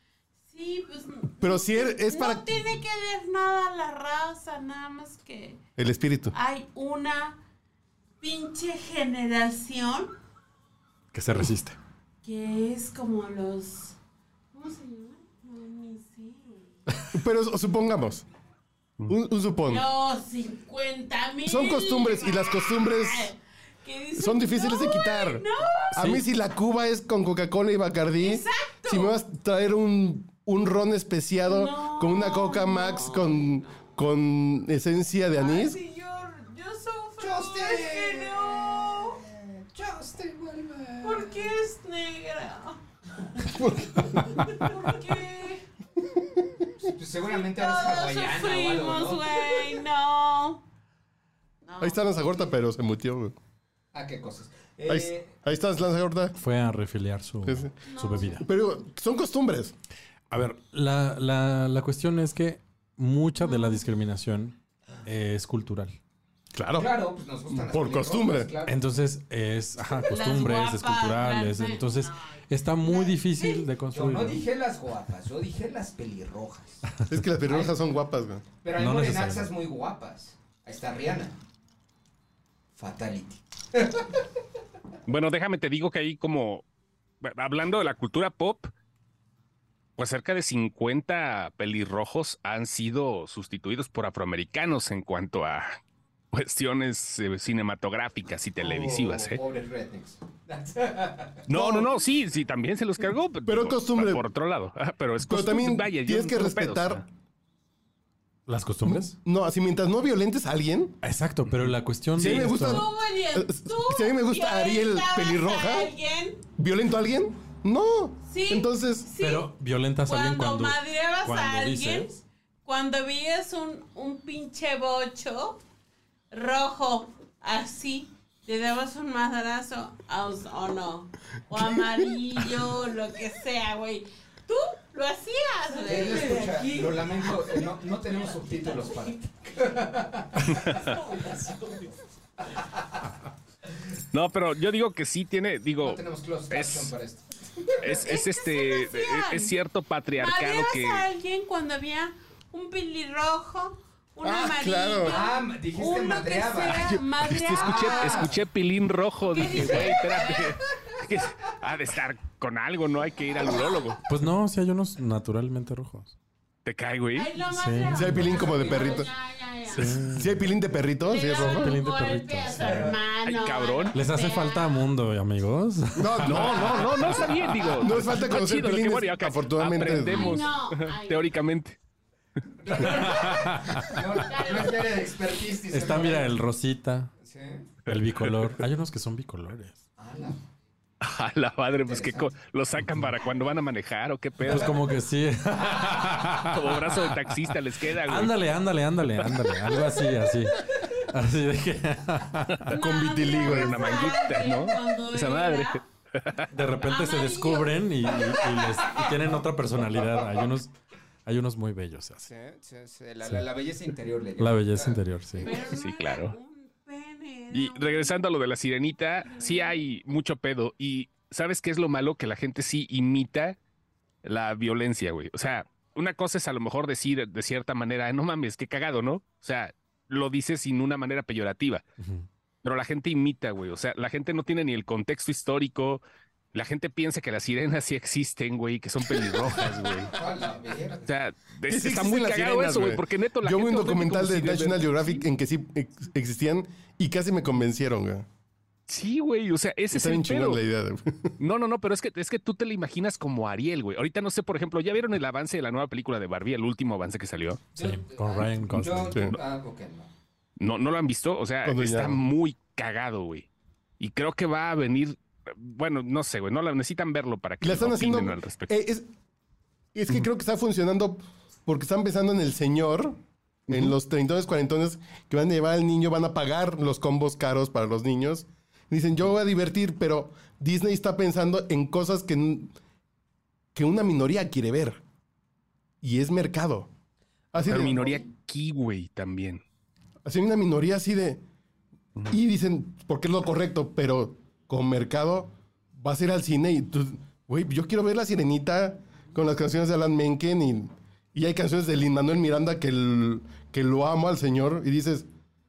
Sí, pues. Pero si er- es para- No tiene que ver nada la raza, nada más que El espíritu. hay una pinche generación Que se resiste. que es como los. ¿Cómo se llama? No, ni sé. Pero su- supongamos, un, un supón. Los 50 mil. Son costumbres y las costumbres Son difíciles de quitar. A Sí. mí si la cuba es con Coca-Cola y Bacardí, Exacto. si me vas a traer un, un ron especiado No, con una Coca Max con, con esencia de Ay, anís, sí, yo, yo sufro. Justin. es que no. Justin Wilmer. ¿Por qué es negra? ¿Por qué? Pues seguramente eres Todos hawaiana o algo, sufrimos, ¿no? güey, no. No. ahí está Lanza Gorda, pero se mutió. güey. Eh. Ah, qué cosas. Ahí, Eh, ahí está Lanza Gorda. Fue a refiliar su, Sí, sí. su bebida. Pero son costumbres. A ver, la, la- la cuestión es que mucha de la discriminación eh, es cultural. Claro. claro, pues nos gustan las Por pelirrojas, costumbre. claro. Entonces es ajá, costumbres, guapas, es culturales. las- Entonces no. está muy difícil de Yo construir. no ¿no? dije las guapas, yo dije las pelirrojas. Es que las pelirrojas son guapas, güey. Pero hay No morenazas necesariamente. muy guapas. Ahí está Rihanna. Fatality. Bueno, déjame te digo que ahí como hablando de la cultura pop, pues cerca de 50 pelirrojos han sido sustituidos por afroamericanos en cuanto a cuestiones eh, cinematográficas y televisivas, Oh. ¿eh? Pobres Oh, rednecks. No, no, no, sí, sí, también se los cargó. Pero es digo, costumbre. Por otro lado. Ah, pero es Pero costumbre. también Vaya, yo tienes no que tengo pedos. respetar. ¿Las costumbres? No, así mientras no violentes a alguien. Exacto, pero la cuestión Si a mí me gusta, eh, Tú, Mariel, tú. si a mí me gusta Ariel violentabas pelirroja, a alguien ¿violento a alguien? No. Sí, Entonces. Pero violentas a alguien cuando, cuando, madreabas a cuando alguien, dices- cuando veías un, un pinche bocho rojo así, le dabas un madrazo a un- o no, o amarillo, lo que sea, güey. Tú lo hacías, Eh, no, güey. escucha, lo lamento, eh, no, no tenemos subtítulos para. No, pero yo digo que sí tiene, digo, No tenemos closed caption es, para esto. es, es este, es, hacían. es cierto patriarcado Madreabas que... a alguien cuando había un pelirrojo, un Ah, amarillo. claro. Ah, ma- dijiste uno que madreaba. sea, Ay, yo- Este, madreaba. escuché, escuché pilín rojo, dije, dice? güey, espérate. que Ha de estar con algo, no hay que ir al urólogo. Pues no, si hay unos naturalmente rojos. Te cae, güey. Ay, lo Sí. madreaba. Si hay pilín como de perrito. Ya, ya, ya. Si hay pilín de perrito, si Le es daba rojo. un Pelín de golpe perrito, a su sí. hermano. Ay, cabrón. Les hace falta mundo, amigos. No, No, no, no, no, no está bien, digo. No es falta está conocer chido, lo que pilines, bueno, acá afortunadamente. Aprendemos, Ay, no, ay. teóricamente. No, no es área de expertise. dice Está, Manuel. mira, el rosita, Sí. el bicolor. Hay unos que son bicolores. Ala. A la madre, pues que co- lo sacan para cuando van a manejar o qué pedo. Pues como que sí. Como brazo de taxista les queda, güey. Ándale, ándale, ándale, ándale. Algo así, así. Así de que Con vitiligo en una manguita, ¿no? Cuando Esa madre. era- de repente se descubren y, y- y les- y tienen otra personalidad. Hay unos, hay unos muy bellos. así. Sí, sí, sí, ¿eh? La, la- la belleza interior le La belleza interior, sí. Sí, claro. Y regresando a lo de la sirenita, sí hay mucho pedo. Y ¿sabes qué es lo malo? Que la gente sí imita la violencia, güey. O sea, una cosa es a lo mejor decir de cierta manera, no mames, qué cagado, ¿no? O sea, lo dices sin una manera peyorativa. Pero la gente imita, güey. O sea, la gente no tiene ni el contexto histórico. La gente piensa que las sirenas sí existen, güey, que son pelirrojas, güey. Ala, verga. O sea, Sí, es- sí está existen muy las cagado sirenas, eso, güey, porque neto la Yo vi gente un lo ve documental como de si National Geographic en que sí ex- existían y casi me convencieron, güey. Sí, güey, o sea, ese Está es bien el chingón pedo. la idea. güey. No, no, no, pero es que, es que tú te la imaginas como Ariel, güey. Ahorita no sé, por ejemplo, ¿ya vieron el avance de la nueva película de Barbie, el último avance que salió? Sí, con Ryan Gosling. Yo, Sí. ah, ok, no. No, no lo han visto, o sea, Cuando ya- está muy cagado, güey. Y creo que va a venir, bueno, no sé, güey, no la necesitan verlo para que La están opinen haciendo. al respecto. eh, es, es que creo que está funcionando porque están pensando en el señor, en los treintones, cuarentones que van a llevar al niño, van a pagar los combos caros para los niños. Dicen, yo voy a divertir, pero Disney está pensando en cosas que, n- que una minoría quiere ver. Y es mercado. Así Pero de- minoría aquí, güey, también. Así hay una minoría así de. Y dicen, porque es lo correcto, pero con mercado vas a ir al cine y tú, güey, yo quiero ver la sirenita con las canciones de Alan Menken y, y hay canciones de Lin Manuel Miranda que, el- que lo amo al señor y dices,